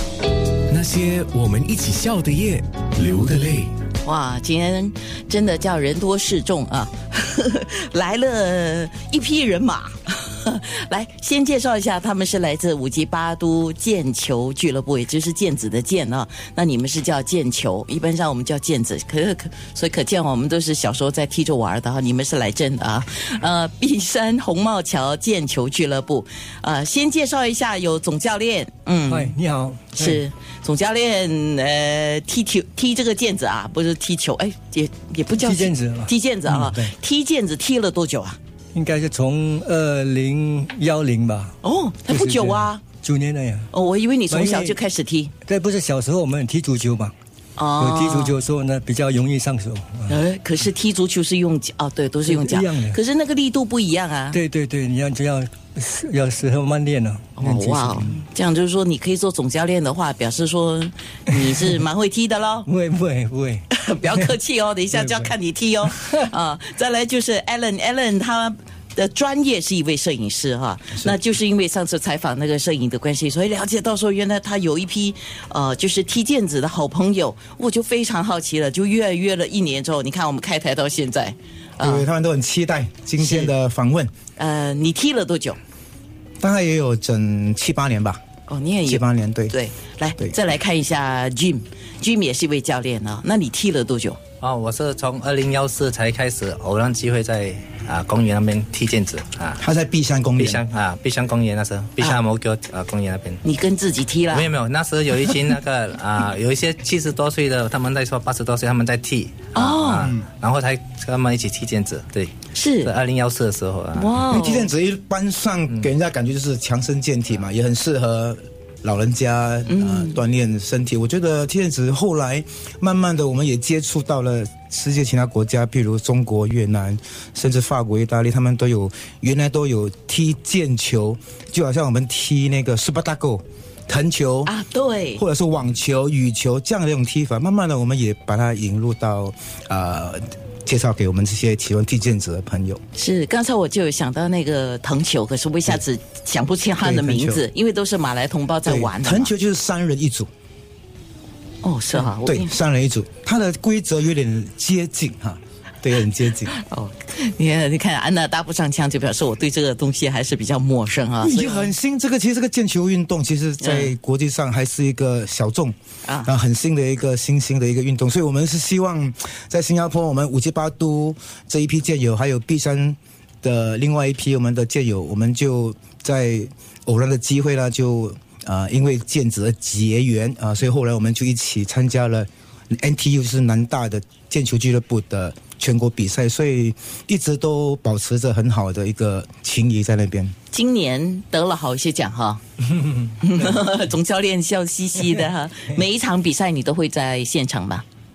那些我们一起笑的夜，流的泪。哇，今天真的叫人多势众啊， 来了一批人马。 来，先介绍一下，他们是来自五级八都毽球俱乐部，也就是毽子的毽啊。那你们是叫毽球，一般上我们叫毽子。可可，所以可见我们都是小时候在踢着玩的哈。你们是来真的啊。呃，碧山红帽桥毽球俱乐部，呃，先介绍一下，有总教练，嗯，嗨，你好，哎是总教练，呃，踢球踢这个毽子啊，不是踢球，哎，也也不叫踢毽子踢毽子啊嗯对，踢毽子踢了多久啊？应该是从二零幺零吧，哦，还不久啊。九年了呀。哦，我以为你从小就开始踢。对，不是小时候我们踢足球嘛，哦有踢足球的时候呢，比较容易上手。啊呃，可是踢足球是用脚，哦，对，都是用脚一样的，可是那个力度不一样啊。对对对，你要就要要时候慢练了。。哦，哇哦，这样就是说你可以做总教练的话，表示说你是蛮会踢的喽不会不会不会， 不要客气哦，等一下就要看你踢 哦。啊，再来就是 Allen，Allen 他。的专业是一位摄影师哈，那就是因为上次采访那个摄影的关系，所以了解到说原来他有一批呃，就是踢毽子的好朋友，我就非常好奇了，就约约了一年之后，你看我们开台到现在，啊、对，他们都很期待今天的访问，呃，你踢了多久？大概也有整七八年吧，哦，你也有七八年对。对，来对再来看一下 Jim，Jim 也是一位教练啊、那你踢了多久？啊、我是从二零幺四才开始，偶然机会在啊公园那边踢毽子啊，他在碧山公碧园，山啊碧山公园那时候，碧山摩哥啊公园那边。你跟自己踢了没？有没有，那时候有一群那个 啊、有一些七十多岁的，他们在说八十多岁，他们在踢啊、哦啊然后才跟他们一起踢毽子，对，是是二零幺四的时候啊，哇因哦，为踢毽子一般上给人家感觉就是强身健体嘛，也很适合老人家啊、呃锻炼身体。我觉得踢毽子后来慢慢的我们也接触到了世界其他国家，譬如中国、越南，甚至法国、意大利，他们都有原来都有踢毽球，就好像我们踢那个 super taco 藤球啊，对，或者是网球、羽球这样的一种踢法，慢慢的我们也把它引入到呃，介绍给我们这些喜欢踢毽子的朋友。是刚才我就有想到那个藤球，可是我一下子想不起他的对藤名字球，因为都是马来同胞在对玩的嘛藤球就是三人一组，哦，是哈，我对，三人一组，它的规则有点接近哈，对，很接近。哦，你看，你看安娜搭不上腔，就表示我对这个东西还是比较陌生啊。所以也很新，这个其实这个毽球运动，其实在嗯国际上还是一个小众啊啊，很新的一个新兴的一个运动，所以我们是希望在新加坡，我们五级八都这一批剑友，还有碧山的呃另外一批我们的剑友，我们就在偶然的机会啦，就啊、因为毽子而结缘啊、所以后来我们就一起参加了嗯 NTU，就是南大的毽球俱乐部的。全国比赛，所以一直都保持着很好的一个情谊在那边。今年得了好一些奖 哈，总教练笑嘻嘻的 哈。每一场比赛你都会在现场吧？